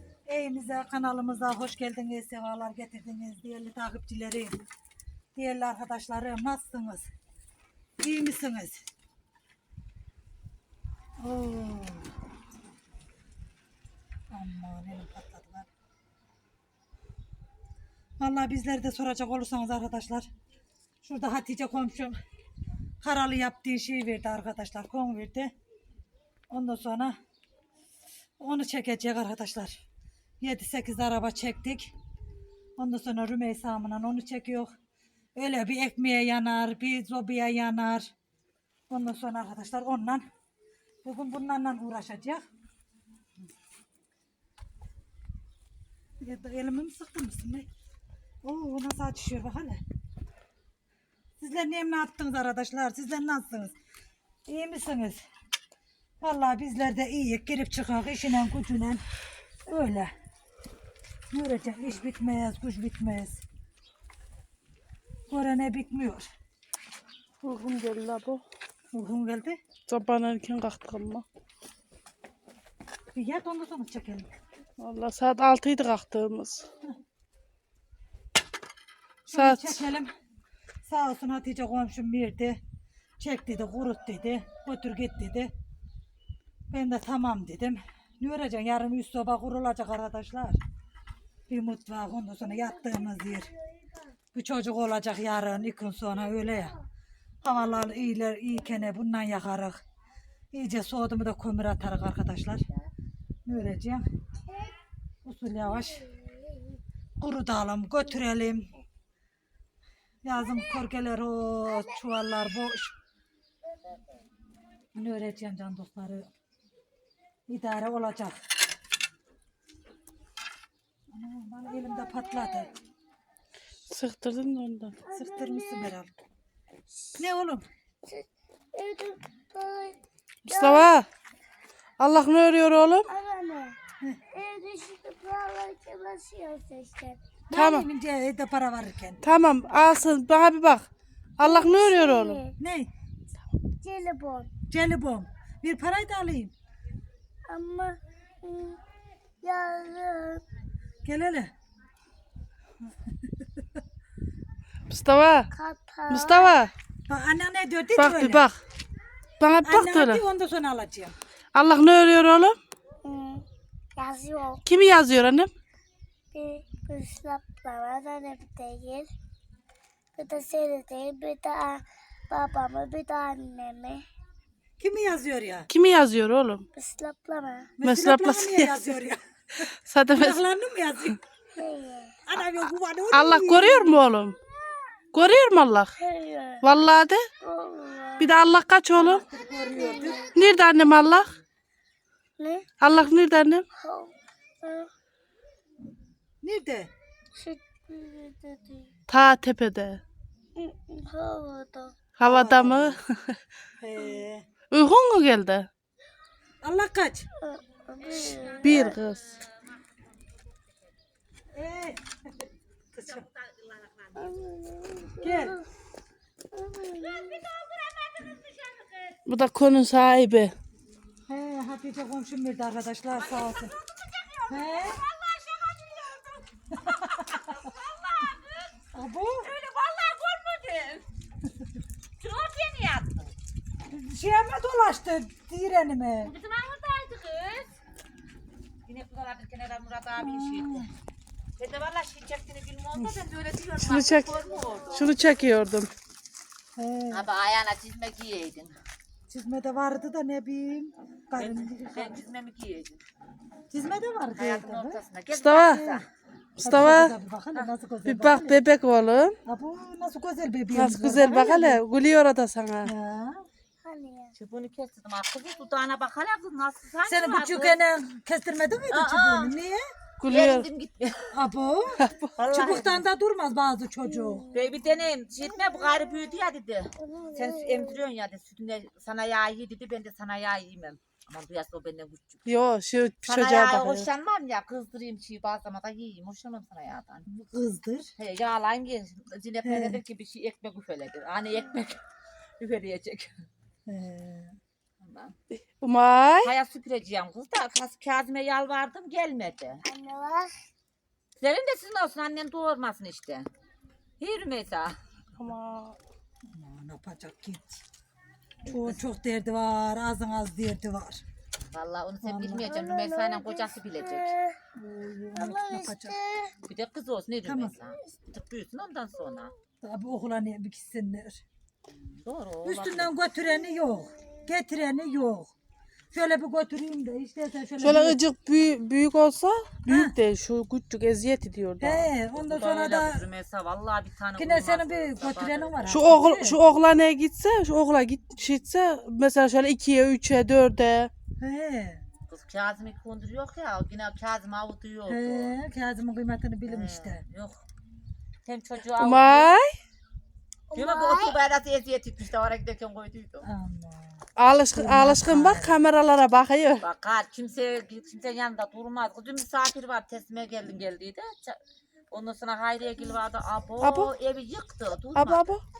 Evimize, kanalımıza hoş geldiniz, sefalar getirdiniz değerli takipçilerim. Değerli arkadaşlarım nasılsınız? İyi misiniz? Oo. Aman elim patladı lan. Vallahi bizleri de soracak olursanız arkadaşlar. Şurada Hatice komşum karalı yaptığı şeyi verdi arkadaşlar. Kon verdi. Ondan sonra onu çekecek arkadaşlar. 7-8 araba çektik. Ondan sonra Rümeysa Hanım'la onu çekiyor. Öyle bir ekmeğe yanar, bir zobaya yanar. Ondan sonra arkadaşlar onunla bugün bunlarla uğraşacak. Ya da elimi mi sıktın mısın ne? Oo nasıl açışıyor bak hele. Sizler ne, yaptınız arkadaşlar? Sizler nasılsınız? İyi misiniz? Vallahi bizler de iyi. Girip çıkak işine gücüne. Öyle. Görecek iş bitmez, güç bitmez. Korene bitmiyor. Uykum geldi la bu. Uygun geldi. Sabahın erken kalktık ama. Bir yat ondan sonra çekelim. Valla saat 6'ydı kalktığımız. Şunu Saat çekelim. Sağ olsun Hatice komşum verdi. Çek dedi, kurut dedi. Götür git dedi. Ben de tamam dedim. Ne öğreceksin? Yarın üst soba kurulacak arkadaşlar. Bir mutfak ondan sonra yattığımız yer. Bir çocuk olacak yarın iki gün sonra öyle ya. Havalar iyiler iyikene bundan yakarık. İyice soğudu mu da kömür atarık arkadaşlar. Ne öğreteceğim? Usul yavaş. Kurutalım, götürelim. Yazın korkeler o çuvallar boş. Ne öğreteceğim can dostları? İdare olacak. Ana, bana elimde patladı. sıktırdın da ondan. Sıktırmışsın herhalde. Ne oğlum? Mustafa. Allah ne örüyor oğlum? Anne. Evde paralar basıyor işte. Tamam. Evde para varırken. Tamam alsın. Bana bir bak. Allah ne örüyor oğlum? Ne? Telefon. Celibom. Bir parayı da alayım. Ama yarın Gel hele. Mustafa. kapağı. Mustafa. Bak anne ne diyor? Değil Bak bir bak. Bana bir bak hadi ondan sonra alacağım. Allah ne örüyor oğlum? Yazıyor. Kimi yazıyor annem? Bir ıslaklama da ne değil. Bir de seni değil. Bir de babamı bir de annemi. Kimi yazıyor ya? Kimi yazıyor oğlum? Ablası ablası niye yazıyor ya? Zaten mes- Kulaklarını mı yazıyor? Yok bu bana Allah görüyor mu oğlum? Görüyor mu Allah? Hayır. Vallahi de. Bir de Allah kaç oğlum? Görüyordu. Nerede annem Allah? Ne? Allah nerede annem? Nerede? Şu dedi. Ta tepede. Havada. Havada mı? He. Uykun mu geldi? Allah kaç? Bir. Bir kız. Gel. Bu da konun sahibi. He, Hatice komşum verdi arkadaşlar sağ olsun. He? Abo, Öyle vallahi görmedim. Çok yeni yaptım. Şeye mi dolaştı direnime? Bizim ahırdaydı kız. Yine kuzalardıkken herhalde Murat abi işiydi. Ben de vallahi şey çektiğini bilmiyorum da ben de öyle diyorum. Şunu bak, çek. Şunu çekiyordum. He, Abi ayağına çizme giyeydin. çizmede vardı da ne bileyim. Ben, Karın, ben çizmemi giyeydim. çizmede vardı Hayatın evde. be. ortasına. Gel Mustafa. bak. Mustafa. Bir nasıl güzel. Bir bak bebek oğlum. Abo, nasıl güzel bebeğim. Nasıl güzel bak hele. Gülüyor o da sana. Ya. Ya. Çubuğunu kestirdim. Kızım dudağına bak hele kız nasıl sanki Seni var bu çukene kestirmedin miydi Aa. çubuğunu? Niye? Gülüyor. Gitmiyor. Abo. Çubuktan da durmaz bazı çocuk. Böyle bir deneyim. Şey etme bu gayrı büyüdü ya dedi. Sen emziriyorsun ya dedi. Sütüne sana yağ ye dedi. Ben de sana yağ yemem. Aman duyarsa o benden küçük. Yo şu Sana çocuğa yağa bak. hoşlanmam ya. Kızdırayım çiğ bazlama da yiyeyim. Hoşlanmam sana yağdan. Kızdır. He yağlan ye. Zinep He. ne dedir ki bir şey ekmek üfeledir. Hani ekmek üfeleyecek. He. Aman. Umay. Kaya süpüreceğim kız da Kaz Kazım'a yalvardım gelmedi. Anne var. Senin de sizin olsun annen doğurmasın işte. Hier Rümeysa. Ama ne yapacak git. Çok çok derdi var. Azın az derdi var. Vallahi onu sen bilmeyeceksin. Rümeysa'yla kocası bilecek. Ne işte. yapacak? Bir de kız olsun ne Tamam. Rümeysa. Bir büyüsün ondan sonra. Tabi okula niye bir gitsinler. Doğru. Üstünden götüreni yok. Getireni yok. Şöyle bir götüreyim de işte şöyle. şöyle bir- ıcık büyük, büyük olsa büyük de şu küçük eziyet ediyor da. He, ondan Bu da sonra öyle da kız Rümeysa. Vallahi bir tane yine olmaz. senin bir götürenin var. Şu oğul, şu oğlana gitse, şu oğla gitse mesela şöyle ikiye, üçe, dörde. He. Kız Kazım'ı konduruyor ya. Yine Kazım avutuyordu. He. Kazımın kıymetini bilin He, işte. Yok. Hem çocuğu avutuyor. Umay. Mu bu otur bayrası eziyet etmiş de oraya giderken koyduydum. Alışkın, alışkın bak kameralara bakıyor. Bakar kimse kimse yanında durmaz. Dün misafir var teslime geldin geldiydi. Ça- Ondan sonra Hayriye Gül vardı. Abo, Abo. evi yıktı. Durmaz. Aba aba.